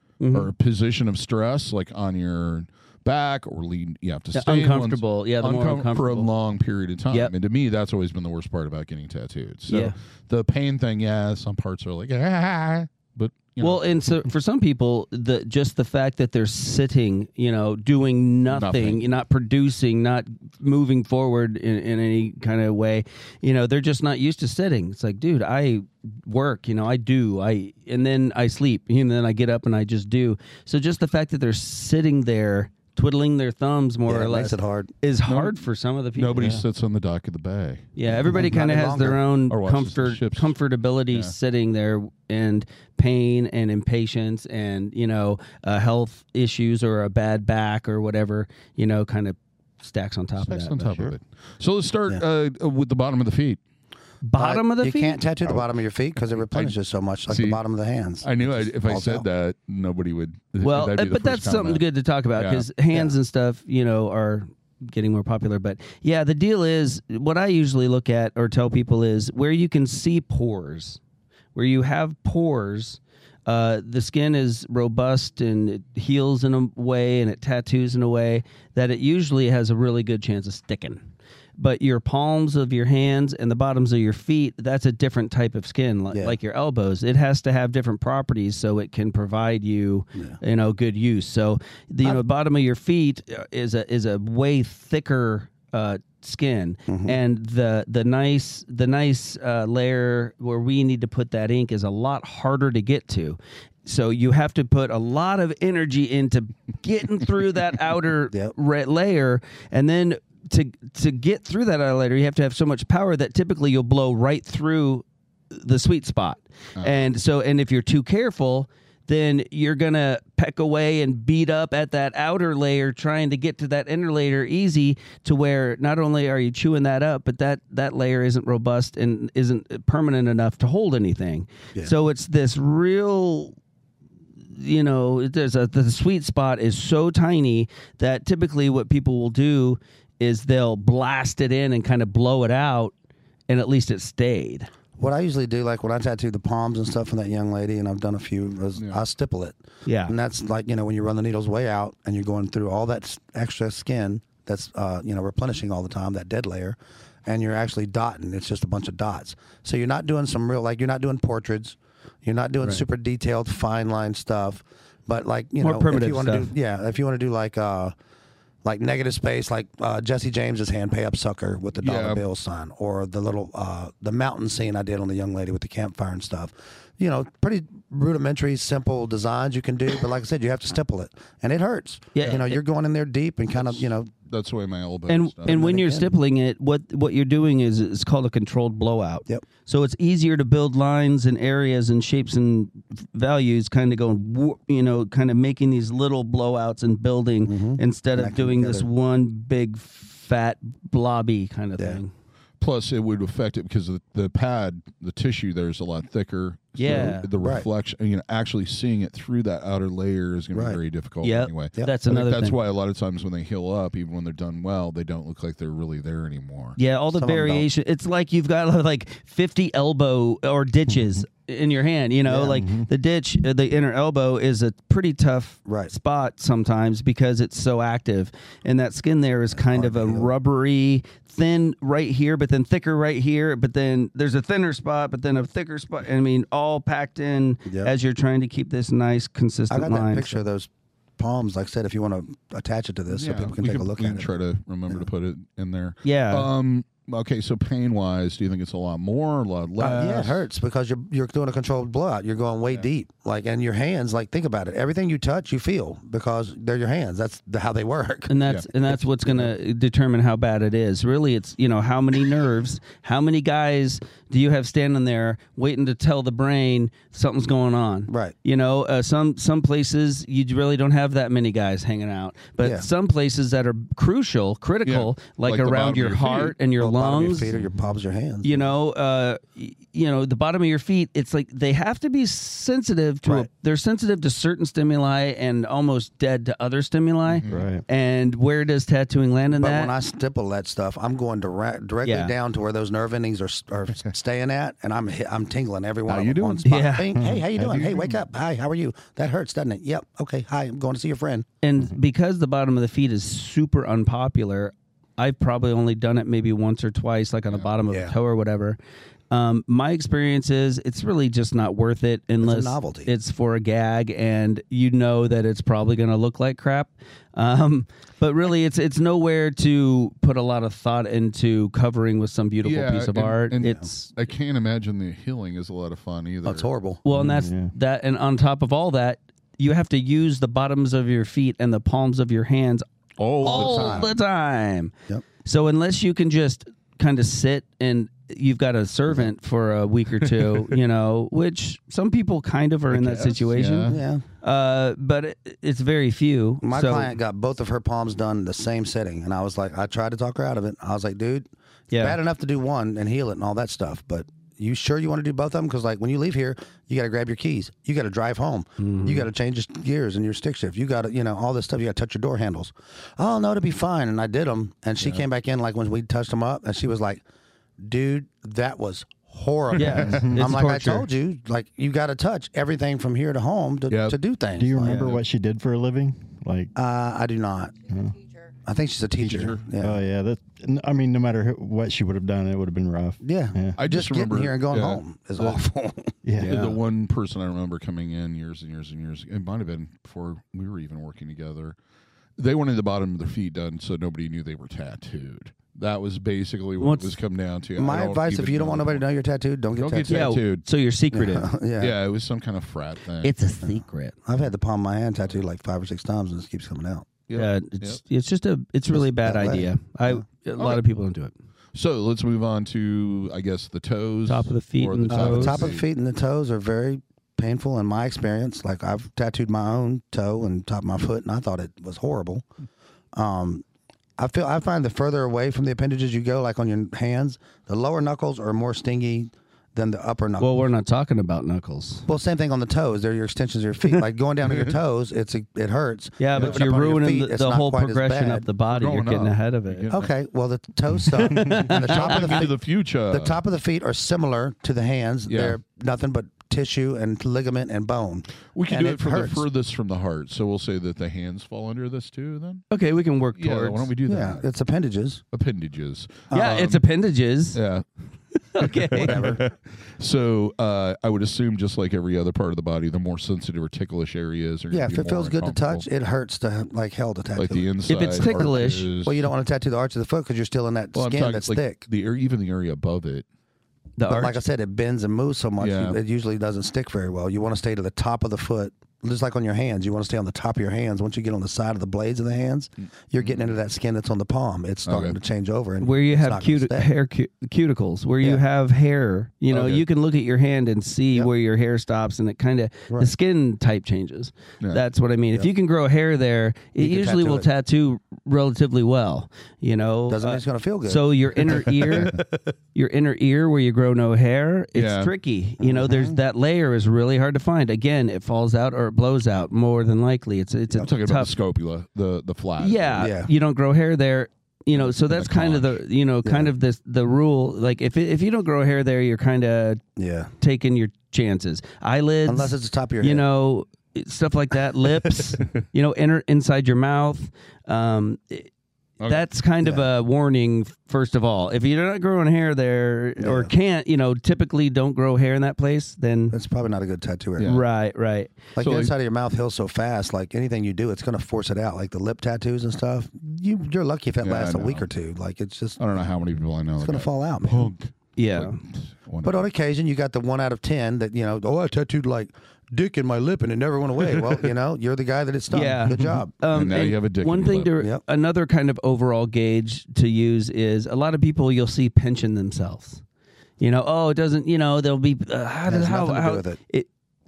Mm-hmm. or a position of stress, like on your back or lean. You have to Yeah, stay in one's- uncomfortable. Yeah, the uncom- more for a uncomfortable. long period of time. Yep. And to me, that's always been the worst part about getting tattooed. So Yeah. the pain thing, yeah, some parts are like, ah, but you know, Well, and so for some people, the just the fact that they're sitting, you know, doing nothing, Nothing. not producing, not moving forward in, in any kind of way, you know, they're just not used to sitting. It's like, dude, I work, you know, I do, I and then I sleep, and then I get up and I just do. So just the fact that they're sitting there twiddling their thumbs more Yeah, or it makes less it hard. is hard for some of the people. nobody Yeah. sits on the dock of the bay. Yeah, everybody Not kind of any has their longer. own Or watches the comfort ships. comfortability sitting there, and pain and impatience, and you know, uh, health issues or a bad back or whatever, you know, kind of stacks on top That's of on that. top of it. So let's start uh, with the bottom of the feet. Bottom But of the you feet. can't tattoo the bottom of your feet because it replenishes so much, like See, the bottom of the hands. I knew I, if I Falls said out. that, nobody would. well, that'd be uh, the first but that's something comment. good to talk about Yeah. because hands and stuff, you know, are getting more popular. But yeah, the deal is what I usually look at or tell people is where you can see pores, where you have pores. Uh, the skin is robust and it heals in a way and it tattoos in a way that it usually has a really good chance of sticking. But your palms of your hands and the bottoms of your feet, that's a different type of skin, like, Yeah. like your elbows. It has to have different properties so it can provide you, you know, good use. So the you know, bottom of your feet uh, is a is a way thicker uh, skin, and the the nice the nice uh, layer where we need to put that ink is a lot harder to get to. So you have to put a lot of energy into getting through that outer Yep. re- layer, and then to to get through that outer layer, you have to have so much power that typically you'll blow right through the sweet spot. And so, and if you're too careful, then you're going to peck away and beat up at that outer layer trying to get to that inner layer easy to where not only are you chewing that up, but that, that layer isn't robust and isn't permanent enough to hold anything. So it's this real you know there's a the sweet spot is so tiny that typically what people will do is they'll blast it in and kind of blow it out and at least it stayed What I usually do, like when I tattoo the palms and stuff on that young lady, and I've done a few, is I stipple it. Yeah. And that's like, you know, when you run the needles way out and you're going through all that s- extra skin that's, uh, you know, replenishing all the time, that dead layer, and you're actually dotting. It's just a bunch of dots. So you're not doing some real, like, you're not doing portraits. You're not doing super detailed, fine line stuff. But, like, you More know, if primitive you want to do, stuff. yeah, if you want to do like, uh, like negative space, like uh, Jesse James's hand pay up sucker with the dollar Yeah. bill sign, or the little uh, the mountain scene I did on the young lady with the campfire and stuff. You know, pretty rudimentary, simple designs you can do, but like I said, you have to stipple it, and it hurts. Yeah. you know, you're going in there deep and kind of you know That's the way my elbow and is done. and when you're again. stippling it what what you're doing is it's called a controlled blowout Yep. so it's easier to build lines and areas and shapes and values kind of going whoop, you know kind of making these little blowouts and building instead of doing this one big fat blobby kind of thing Plus, it would affect it because the, the pad, the tissue there is a lot thicker. so Yeah. the Right. reflection, you know, actually seeing it through that outer layer is going to be Right. very difficult Yep. anyway. Yep. that's I think another that's thing. why a lot of times when they heal up, even when they're done well, they don't look like they're really there anymore. Yeah, all the Some of 'em don't. variation. It's like you've got like 50 elbow or ditches Mm-hmm. in your hand, you know, like the ditch, uh, the inner elbow is a pretty tough Right. spot sometimes because it's so active. And that skin there is kind of a rubbery, thin right here, but then thicker right here, but then there's a thinner spot, but then a thicker spot. I mean, all packed in Yep. as you're trying to keep this nice, I consistent got line. that picture of those palms. Like I said, if you want to attach it to this, so people can we take a look we at can it. try to remember to put it in there. Yeah. Um. Okay. So pain wise, do you think it's a lot more, a lot Uh, less? yeah, it hurts because you're you're doing a controlled blowout. You're going way deep, like, and your hands, like, think about it. Everything you touch, you feel because they're your hands. That's the, how they work. and that's and that's what's going to determine how bad it is. Really, it's you know how many nerves, how many guys do you have standing there waiting to tell the brain something's going on? Right. You know, uh, some some places you really don't have that many guys hanging out, but Yeah. some places that are critial, critical, Yeah, like, like the bottom around of your, your feet. heart and your The bottom of lungs, your feet, or your palms, your hands. you know, uh, y- you know, the bottom of your feet. It's like they have to be sensitive to. A, Right. they're sensitive to certain stimuli and almost dead to other stimuli. Right. And where does tattooing land in But that? when I stipple that stuff, I'm going direct, directly Yeah. down to where those nerve endings are, are staying at, and I'm hit, I'm tingling every one. How of you them. One doing? spot. Yeah. Bing. Hey, how you doing? Hey, wake up. Hi, how are you? That hurts, doesn't it? Yep. Okay. Hi, I'm going to see your friend. and because the bottom of the feet is super unpopular, I've probably only done it maybe once or twice, like on the bottom of Yeah. a toe or whatever. Um, my experience is it's really just not worth it unless novelty. it's for a gag and you know that it's probably going to look like crap. Um, but really, it's it's nowhere to put a lot of thought into covering with some beautiful Yeah, piece of and- art. and- it's I can't imagine the healing is a lot of fun either. That's horrible. Well, and that's that, and on top of all that, you have to use the bottoms of your feet and the palms of your hands All the all time. the time. Yep. So unless you can just kind of sit and you've got a servant for a week or two, you know, which some people kind of are in that situation, Yeah. uh, but it, it's very few. My so, client got both of her palms done in the same setting, and I was like, I tried to talk her out of it. I was like, dude, it's Yeah. bad enough to do one and heal it and all that stuff, but you sure you want to do both of them? Because like when you leave here, you got to grab your keys, you got to drive home, Mm-hmm. you got to change your gears and your stick shift, you got to you know all this stuff, you got to touch your door handles. Oh no, it'll be fine. And I did them, and she came back in like when we touched them up, and she was like, dude, that was. Horrible. Yeah, it's I'm like, I torture. told you, like, you got to touch everything from here to home to, Yep. to do things. Do you Like, remember what she did for a living? Like, uh, I do not. I think she's a teacher. Yeah. Uh, oh yeah, that. n- I mean, no matter who, what she would have done, it would have been rough. yeah. Yeah. I just, Just getting remember here and going yeah, home is awful. Yeah. The one person I remember coming in years and years and years, it might have been before we were even working together. They wanted the bottom of their feet done so nobody knew they were tattooed. That was basically what What's- it was come down to. I My don't advice: even if you don't want nobody to know you're tattooed, don't get Don't get tattooed. yeah, tattooed. so you're secretive. Yeah. yeah. it was some kind of frat thing. It's a secret. I've had the palm of my hand tattooed like five or six times, and it keeps coming out. Yeah, it's it's just a it's really a bad that way. idea. I a lot of people don't do it. so let's move on to, I guess, the toes, Top of the feet or and the the top, of Uh, the Toes. top of the feet and the toes are very painful in my experience. Like I've tattooed my own toe and top of my foot, and I thought it was horrible. Um, I feel I find the further away from the appendages you go, like on your hands, the lower knuckles are more stingy than the upper knuckles. Well, we're not talking about knuckles. Well, same thing on the toes. They're your extensions of your feet. Like going down to your toes, it's it hurts. Yeah, but Moving you're up onto your ruining feet, the, it's the not whole quite as progression bad. of the body. We're You're going getting up. ahead of You're it. getting- Okay, well the toes suck. and the top of the Into feet, the future. the top of the feet are similar to the hands. Yeah. They're nothing but tissue and ligament and bone. We can and do it, from hurts. the furthest from the heart. So we'll say that the hands fall under this too. Then Okay, we can work yeah, why don't towards. we do Yeah, that? it's appendages. Appendages. Uh, Yeah, it's Um, appendages. Yeah. Okay. So uh, I would assume just like every other part of the body, the more sensitive or ticklish areas are. gonna Yeah, if be it feels more good to touch, uncomfortable. it hurts to like hell to tattoo. like the inside. it's ticklish- arches. well, you don't want to tattoo the arch of the foot because you're still in that Well, I'm skin talking, that's like, thick. The area, even the area above it. The But arch. Uh, like I said, it bends and moves so much, Yeah. you- it usually doesn't stick very well. You want to stay to the top of the foot, just like on your hands. You want to stay on the top of your hands. Once you get on the side of the blades of the hands, you're getting into that skin that's on the palm. It's starting Mm. Okay. to change over. And where you it's have not gonna cute stay. hair cu- cuticles, where you Yeah. Oh, have hair, you know, Okay. you can look at your hand and see Yep. where your hair stops, and it kind of the skin type changes. That's what I mean. If you can grow hair there, it can usually tattoo will it. tattoo relatively well. You know, Doesn't mean Uh, it's going to feel good. So your inner ear, your inner ear where you grow no hair, it's Yeah. tricky. You know, Mm-hmm. there's that layer is really hard to find. Again, it falls out or it blows out more than likely. It's it's a I'm talking about tough. the scopula, the the flat. yeah, Yeah. you don't grow hair there. You know, so the that's kind of the you know kind of this the rule. Like if it, if you don't grow hair there, you're kind of yeah, taking your chances. Eyelids, unless it's the top of your you head. know stuff like that. Lips, you know, inner inside your mouth. Um, it- Okay. That's kind of a warning. First of all, if you're not growing hair there or Yeah. can't, you know, typically don't grow hair in that place. Then that's probably not a good tattoo. area. Yeah. right, right. Like So, the like- inside of your mouth heals so fast, like anything you do, it's going to force it out. Like the lip tattoos and stuff, you you're lucky if it Yeah, I lasts a know. Oh, week or two. Like it's just I don't know how many people I know. it's going to fall out. Man. Punk. Yeah. But uh, on occasion, you got the one out of ten that you know. Oh, I tattooed like dick in my lip and it never went away. well, you know, you're the guy that it stung. Yeah. Good job. Um, And now you have a dick One in your thing to lip. Yep. another kind of overall gauge to use is a lot of people you'll see pinching themselves. You know, oh, it doesn't. You know, they'll be uh, how Has does how, nothing to do how with it.